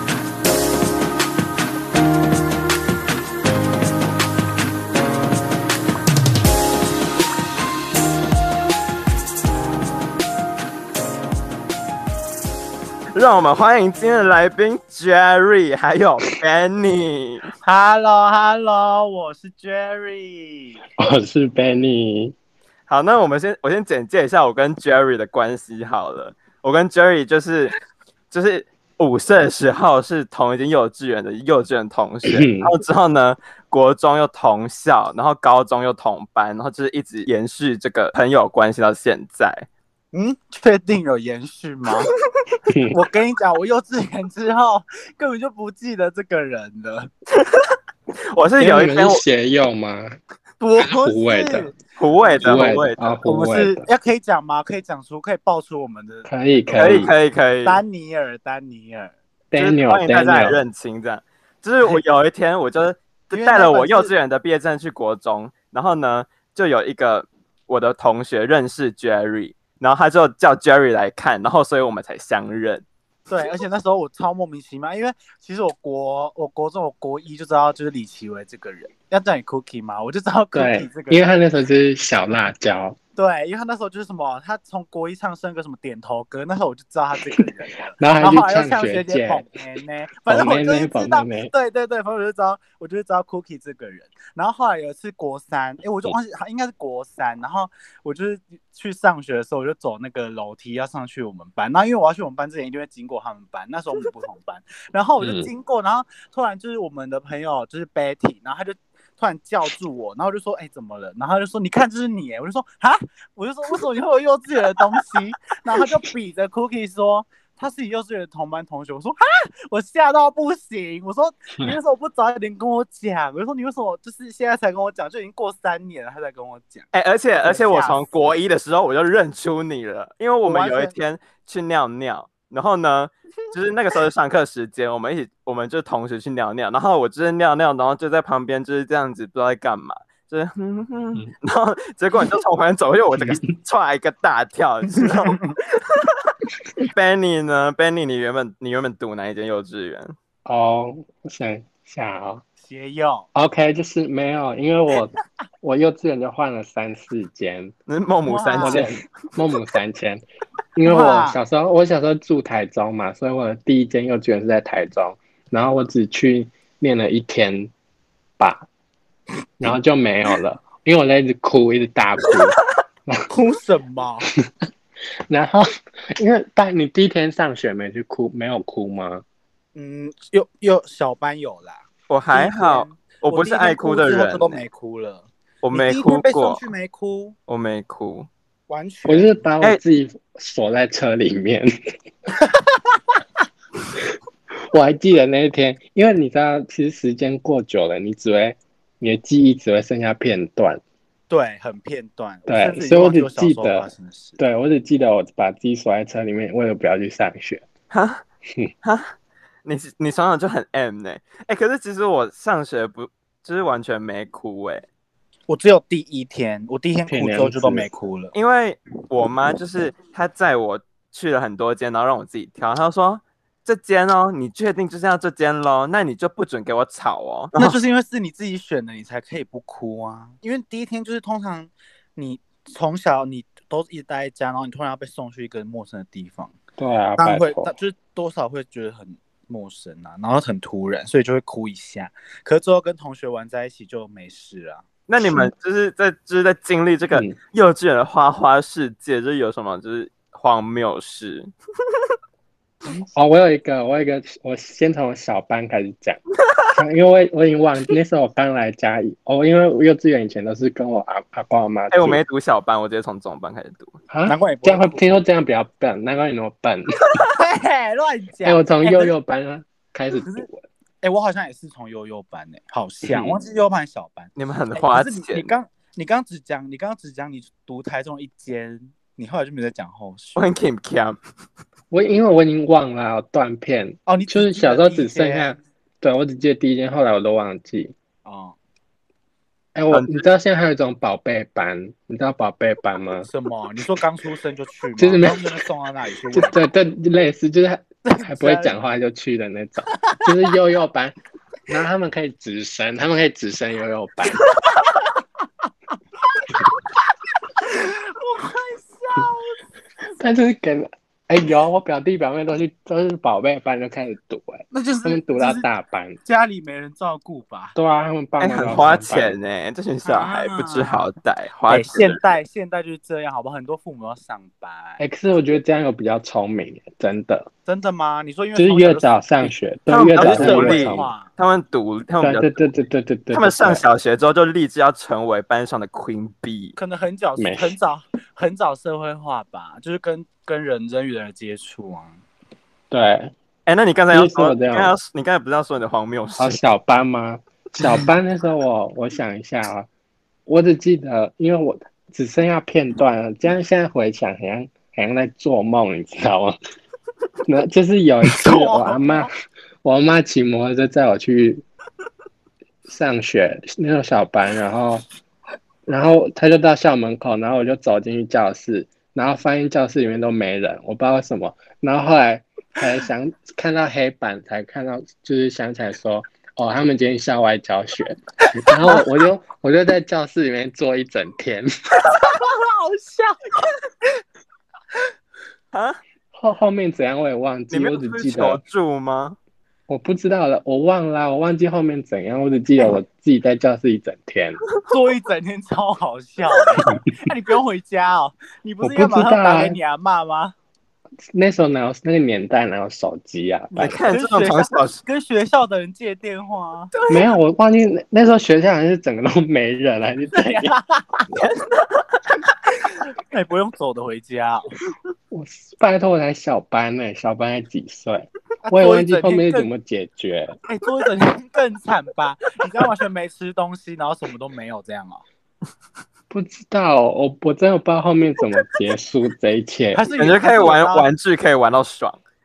让我们欢迎今天的来宾 Jerry，还有 Benny。 Hello，Hello，我是 Jerry。我 是 Benny，好，那我们先我先简介一下我跟 Jerry 的关系好了。我跟 Jerry 就是就是五岁的时候是同一间幼稚园的幼稚园同学，嗯然后之后呢，国中又同校，然后高中又同班，然后就是一直延续这个朋友关系到现在。嗯，确定有延续 吗？我跟你讲，我幼稚园之后根本就不记得这个人了，我是有哎你一们天是我协友吗？不胡伟的是。胡伟的胡伟胡伟的啊，我胡们伟是的，要可以讲吗？可以讲出，可以爆出我们的可以可以以可以可以，丹尼尔，丹尼尔。就是欢迎大家来 Daniel，Daniel，认亲这样。就是 我有一天，我就因为带那了本我幼是稚园的毕业证去国中，然后呢，就有一个我的同学认识 Jerry，然后他就叫 Jerry 来看，然后所以我们才相认。对，而且那时候我超莫名其妙，因为其实我国我国中我国一就知道就是李奇微这个人，要叫你 Cookie 吗？我就知道对 Cookie 这，个因为人。他那时候就是小辣椒，对，因为他那时候就是什么，他从国一唱升个什么点头 歌，那时候我就知道他这个人了。然然后后后来他又去像学学姐姐，捧妹妹，反正我妹就妹是捧知道，妹妹对对对，反正我就知道，我就知道 Cookie 这个人。然后后来有一次国三，哎，我就忘记，应该是国三。然后我就是去上学的时候，我就走那个楼梯要上去我们班。然后因为我要去我们班之前，一定会经过他们班，那时候我们不同班。然后我就嗯经过，然后突然就是我们的朋友就是 Betty，然后他就。突然叫住我，然后我就说：“哎、怎么了？”然后他就说：“你看，这是你。”我就说：“啊！”我就说：“为什么你会有幼稚园的东西？”然后他就比着 Cookie 说：“他是你幼稚园的同班同学。”我说：“啊！”我吓到不行。我说：“你为什么不早一点跟我讲？”我说：“你为什么就是现在才跟我讲？就已经过三年了，他才跟我讲。哎、而且而且我吓从死国一的时候我就认出你了，因为我我们完有一全天去尿尿，然后呢，就是那个时候是上课时间，我们一起我们就同学去尿尿，然后我就是尿尿，然后就在旁边就是这样子不知道在干嘛，就是哼哼哼嗯，然后结果你就从旁边走过去，我整 个踹一个大跳，你知道吗？Benny 呢？Benny，你原本你原本读哪一间幼稚园？哦，我想一下哦邪用， ，OK，就是没有，因为我我幼稚园就换了三四间，那是嗯孟母三哇我的迁，孟母三迁，因为我哇小时候我小时候住台中嘛，所以我的第一间幼稚园是在台中，然后我只去念了一天吧，然后就没有了，因为我在一直哭，一直大哭， 哭什么？ 然后因为但你第一天上学没去哭，没有哭吗？嗯，有有小班有啦，我还好第一，天。我不是爱哭的我第一人天之后就，都没哭了。我我没第一哭天被送过去，没哭，我没哭。完全。我就是把哎我自己锁在车里面。 我还记得那一天，因为你知道，其实时间过久了，你只会你的记忆只会剩下片段。对，很片段。对甚至已所以我忘记只我小时候记得发生的事。对我只记得我把自己锁在车里面，为了不要去上学。哈哈，你是你想想就很 M 呢、哎、可是其实我上学不就是完全没哭哎、我只有第一天，我第一天骗哭之良后就都知没哭 了。因为我妈就是她载我去了很多间，然后让我自己挑，她就说这间哦，你确定就是要这间喽？那你就不准给我吵哦。那就是因为是你自己选的，你才可以不哭啊。因为第一天就是通常你从小你都一直待在家，然后你突然要被送去一个陌生的地方，对啊，当然拜会，托那。就是多少会觉得很陌生啊，然后很突然，所以就会哭一下。可是最后跟同学玩在一起就没事啊。 那你们就是在就是在经历这个嗯幼稚园的花花世界，就是有什么就是荒谬事？哦，我有一个，我有一个，我先从小班开始讲，因为我我已经忘了那时候我搬来家里，哦，因为我幼稚园以前都是跟我阿阿公阿妈住。哎、我没读小班，我直接从中班开始读。啊，难怪你不这样会会哭，听说这样比较笨，难怪你那么笨。嘿乱哎、讲。我从幼哎幼班开始读了，哎、我好像也是从悠悠班诶、好像嗯忘记悠悠班还是小班。你们很欸花可是你钱你，刚你刚只讲你刚刚只讲你读台中一间，你后来就没有再讲后续我很 Kim Kim，我因为我已经忘了断片，哦。你就是小时候只剩下，对我只记得第一间，后来我都忘记。啊、哎，我嗯你知道现在还有一种宝贝班，你知道宝贝班吗 哦、？什么？你说刚出生就去吗？ 就是没有刚出生就送到那里去 就喂对对，类似就是还还不会讲话就 去的那种，就是幼幼班，然后他们可以直升，他们可以直升幼幼班，但就是给，哎有我表弟表妹都去都是宝贝班就开始读、哎， 那就是他们读到就是大班，家里没人照顾吧？对啊，他们爸哎、妈都很花上班钱，呢、这群小孩不啊知好歹，花哎，钱现。代现代就是这样，好不好？很多父母要上班，哎、可是我觉得这样有比较聪明，真的，真的吗？你说因为就是从小越早上学，对他，们越比早较上社独越立会聪明，化，他们独，他们比对较对对对对对对，他们上对小学之后就立志要成为班上的 Queen Bee。可能很早没很早很早社会化吧，就是跟跟人人与人的接触啊。对。哎、那你刚才要就是说，我你这样刚才要你刚才不是要说你的荒谬事哦，？小班 吗？小班那时候我我想一下啊，我只记得，因为我只剩下片段了，这样现在回想，好像好像在做梦，你知道吗？ 那就是有一次做梦我阿妈，我阿妈骑摩托车载我去上学那种小班，然后然后她就到校门口，然后我就走进去教室，然后发现教室里面都没人，我不知道为什么，然后后来才想看到黑板，才看到就是想起来说，哦，他们今天校外教学， 然后我我就我就在教室里面坐一整天，好笑，啊， 后后面怎样我也忘你记，没我有只出去记求得助吗？我不知道了，我忘了，我忘记后面怎样，我只记哦得我自己在教室一整天，坐一整天超好笑的。 那你不用回家哦，你不是要马上打给啊你阿妈吗？那时候哪有那个年代哪有手机啊？你看跟这种学从 校小跟学校的人借电话啊。没有，我忘记那那时候学校好像是整个都没人还是 怎样？那哎你不用走的回家哦，我拜托我才小班呢、小班才几岁，啊我也坐一忘记整后面天是怎更么解决。哎，坐一整天更惨吧？你这样完全没吃东西，然后什么都没有这样哦。不知道，我我真的不知道后面怎么结束这一切还。是你感觉可以玩，还是你玩具，可以玩到爽。